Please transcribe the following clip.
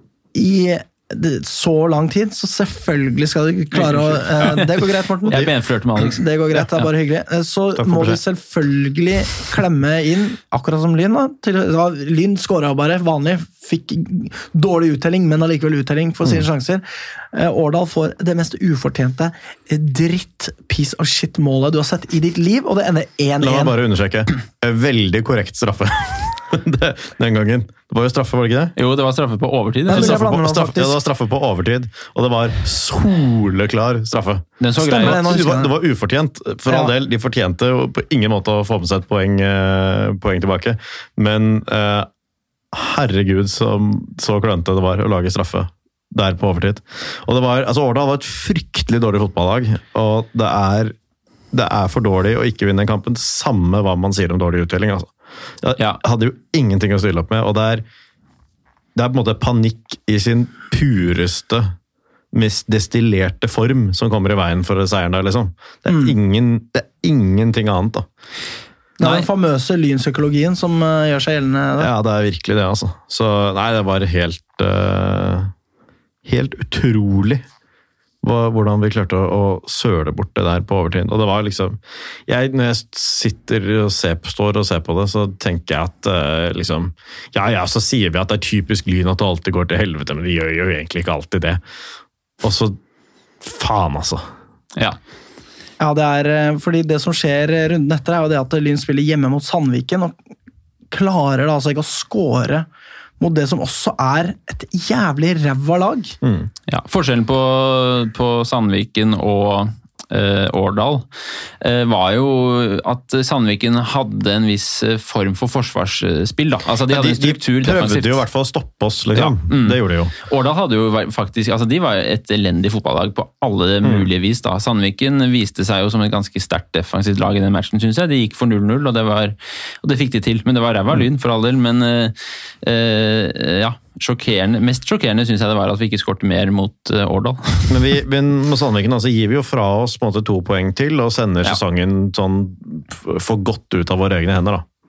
i så lang tid, så selvfølgelig skal du klare å eh, Det går greit, Morten. Jeg benflørter med Alex. Det går greit, det er bare hyggelig. Eh, Så må du selvfølgelig klemme inn, akkurat som Lyn. da. Til, da Lyn skåra bare vanlig, fikk dårlig uttelling, men allikevel uttelling for Mm. sine sjanser. Eh, Årdal får det mest ufortjente dritt piece of shit-målet du har sett i ditt liv, og det ender La meg 1-1. bare understreke. Veldig korrekt straffe det, den gangen. Det var jo straffe, var det ikke det? Jo, det var straffe på overtid. Nei, Straffe på, straffe, ja, det var straffe på overtid, og det var soleklar straffe. Den så Stemmer det Det var, det var ufortjent, for Ja. all del. De fortjente jo på ingen måte å få med seg et poeng, eh, poeng tilbake. Men eh, herregud, så, så klønete det var å lage straffe der på overtid. Og det var, altså Årdal var et fryktelig dårlig fotballag, og det er, det er for dårlig å ikke vinne den kampen, samme hva man sier om dårlig uttelling. Altså. Ja. hadde jo ingenting å stille opp med, og det er, det er på en måte panikk i sin pureste mest destillerte form som kommer i veien for seieren der, liksom. Det er, ingen, det er ingenting annet, da. Det er den famøse lynpsykologien som eh, gjør seg gjeldende. Da. Ja, det er virkelig det, altså. Så nei, det var helt uh, Helt utrolig hvordan vi klarte å, å søle bort det der på overtid. Og det var liksom jeg, Når jeg sitter og ser, på- står og ser på det, så tenker jeg at eh, liksom Ja ja, så sier vi at det er typisk Lyn at det alltid går til helvete, men de gjør jo egentlig ikke alltid det. Og så Faen, altså. Ja. Ja, det er eh, fordi det som skjer eh, runden etter, er jo det at Lyn spiller hjemme mot Sandviken, og klarer da altså ikke å score mot det som også er et jævlig ræva lag. Ja, Forskjellen på, på Sandviken og Årdal eh, var jo at Sandviken hadde en viss eh, form for forsvarsspill. da. Altså De hadde en struktur de prøvde defensivt. jo i hvert fall å stoppe oss, liksom. Ja, mm. Det gjorde de jo. Årdal hadde jo faktisk, altså de var et elendig fotballag på alle Mm. mulige vis. da. Sandviken viste seg jo som et ganske sterkt defensivt lag i den matchen, syns jeg. De gikk for 0-0, og, det og det fikk de til. Men det var ræva Mm. lyn, for all del. Men eh, eh, ja, sjokkerende. Mest sjokkerende syns jeg det var at vi ikke skårte mer mot eh, Årdal. Men, vi, men med Sandviken altså, gir vi jo fra oss på en måte to poeng til og sender Ja. sesongen sånn for godt ut av våre egne hender. da.